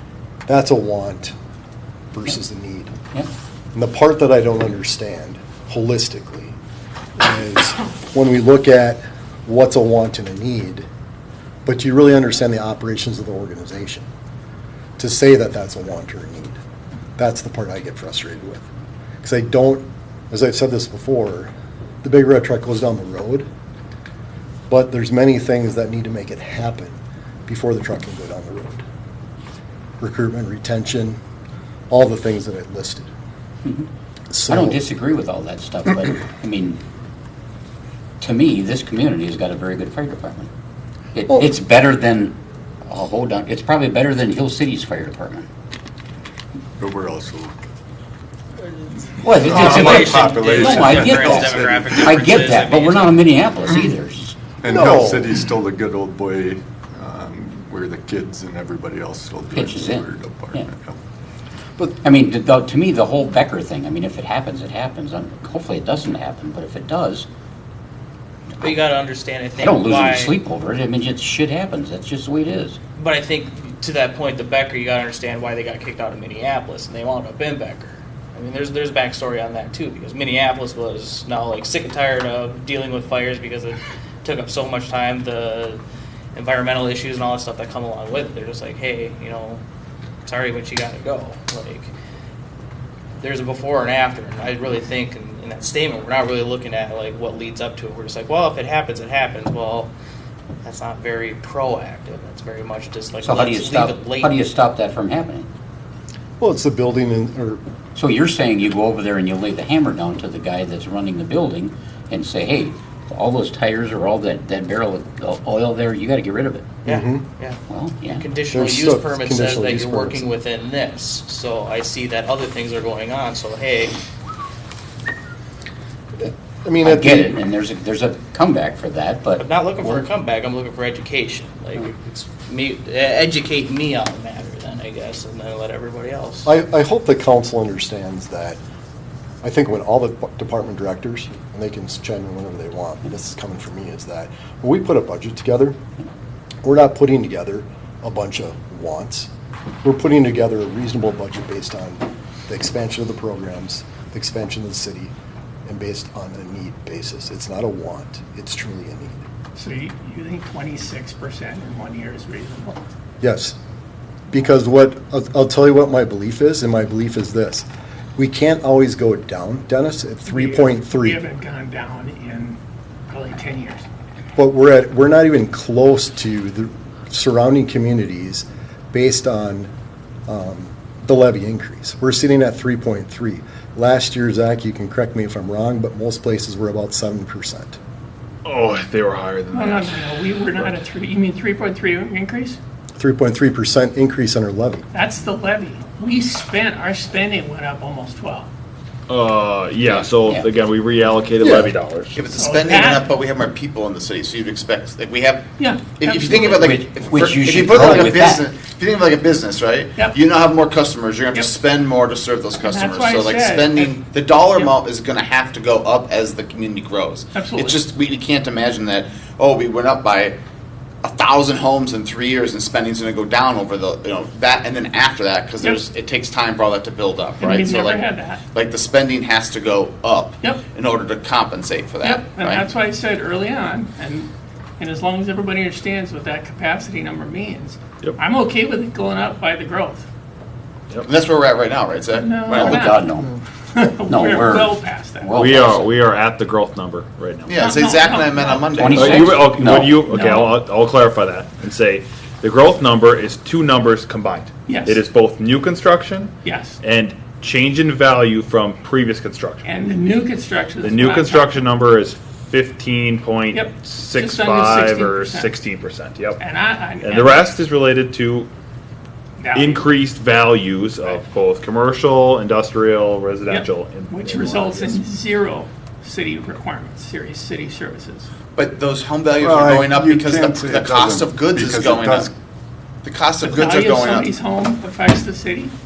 that's a want versus a need. Yeah, And the part that I don't understand holistically is when we look at what's a want and a need, but do you really understand the operations of the organization? To say that that's a want or a need, that's the part I get frustrated with. Because I don't, as I've said this before, the big red truck goes down the road, but there's many things that need to make it happen before the truck can go down the road. Recruitment, retention, all the things that I listed. Mm-hmm. I don't So- disagree with all that stuff, but, I mean, to me, this community has got a very good fire department. It, Well- it's better than, oh, hold on, it's probably better than Hill City's fire department. But we're also, Well, it's, it's. Population it's- population No, I get difference, that, demographic I get that, but we're not in Minneapolis Mm-hmm. either. and No. Hill City's still the good old boy, um, where the kids and everybody else still do it. Pitches in. Weird apartment, yeah. I mean, to, the- to me, the whole Becker thing, I mean, if it happens, it happens, Um, hopefully it doesn't happen, but if it does, But you gotta understand, I think I don't lose why, any sleep over it, I mean, it's, shit happens, that's just the way it is. But I think to that point, the Becker, you gotta understand why they got kicked out of Minneapolis and they wound up in Becker. I mean, there's there's backstory on that too because Minneapolis was now like sick and tired of dealing with fires because it took up so much time, the environmental issues and all that stuff that come along with it. They're just like, hey, you know, sorry, but you gotta go. Like, there's a before and after, and I really think in, in that statement, we're not really looking at like what leads up to it. We're just like, well, if it happens, it happens. Well, that's not very proactive. That's very much just like So how do you let's stop, leave it late. how do you stop that from happening? Well, it's the building and, or, So you're saying you go over there and you lay the hammer down to the guy that's running the building and say, hey, all those tires or all that, that barrel of oil there, you gotta get rid of it. Yeah, Mhm. Mm-hmm. yeah. Well, yeah. Conditional There's use still permit says conditional that use you're permits. working within this. So I see that other things are going on. So hey, I mean. I at the- get it, and there's a, there's a comeback for that, but. I'm not looking for a we're- comeback. I'm looking for education. Like it's me e-, educate me on the matter, then I guess, and then let everybody else. I, I hope the council understands that, I think when all the department directors, and they can chime in whenever they want, but this is coming from me, is that when we put a budget together, we're not putting together a bunch of wants. We're putting together a reasonable budget based on the expansion of the programs, the expansion of the city, and based on a need basis. It's not a want, it's truly a need. So you, you think twenty-six percent in one year is reasonable? Yes, because what, I'll, I'll tell you what my belief is, and my belief is this. We can't always go down, Dennis, at We- three point We three, haven't gone down in probably ten years. but we're at, we're not even close to the surrounding communities based on, um, the levy increase. We're sitting at three point three. Last year, Zach, you can correct me if I'm wrong, but most places were about seven percent. Oh, they were higher than No, no, that. no, no, we were not at three, you mean three point three increase? Three point three percent increase on our levy. That's the levy. We spent, our spending went up almost twelve. Uh, yeah, so Yeah. again, we reallocated Yeah. levy dollars. Yeah, but the So spending went Oh, that- up, but we have more people in the city, so you'd expect, like, we have. Yeah, If, if you think about like, Which- if, which you if should you put it grow like a with that. business, if you think of like a business, right? Yep. You now have more customers, you're gonna have to Yep. spend more to serve those customers. why I So like said- spending, the dollar Yep. amount is gonna have to go up as the community grows. Absolutely. It's just, we can't imagine that, oh, we went up by a thousand homes in three years and spending's gonna go down over the, you know, that, and then after that, cause Yep. there's, it takes time for all that to build up, And right? we've So, never like- had that. Like the spending has to go up. Yep. In order to compensate for that, Yep, right? and that's why I said early on, and, and as long as everybody understands what that capacity number means, Yep. I'm okay with it going up by the growth. And that's where we're at right now, right, Zach? No, Right Oh, on the we're God, no. No, we're- We're well past that. well- We are, we are at the growth number right now. Yeah, No, say no, Zach and I no, met no. on Monday. Uh, 26? you- okay, No. would you, okay, No. I'll, I'll- I'll clarify that and say, the growth number is two numbers combined. Yes. It is both new construction Yes, and change in value from previous construction. and the new construction. The is new about- construction number is fifteen point six five or sixteen percent, yep. And I, I. And the rest is related to Now- increased values of both commercial, industrial, Yep. residential. and- Which and results in lodges. zero city requirements, serious city services. But those home values Well, I- are going up you because the, can't say the it cost doesn't, of goods is because it going up. does- The cost of The goods are value of going up. somebody's home affects the city.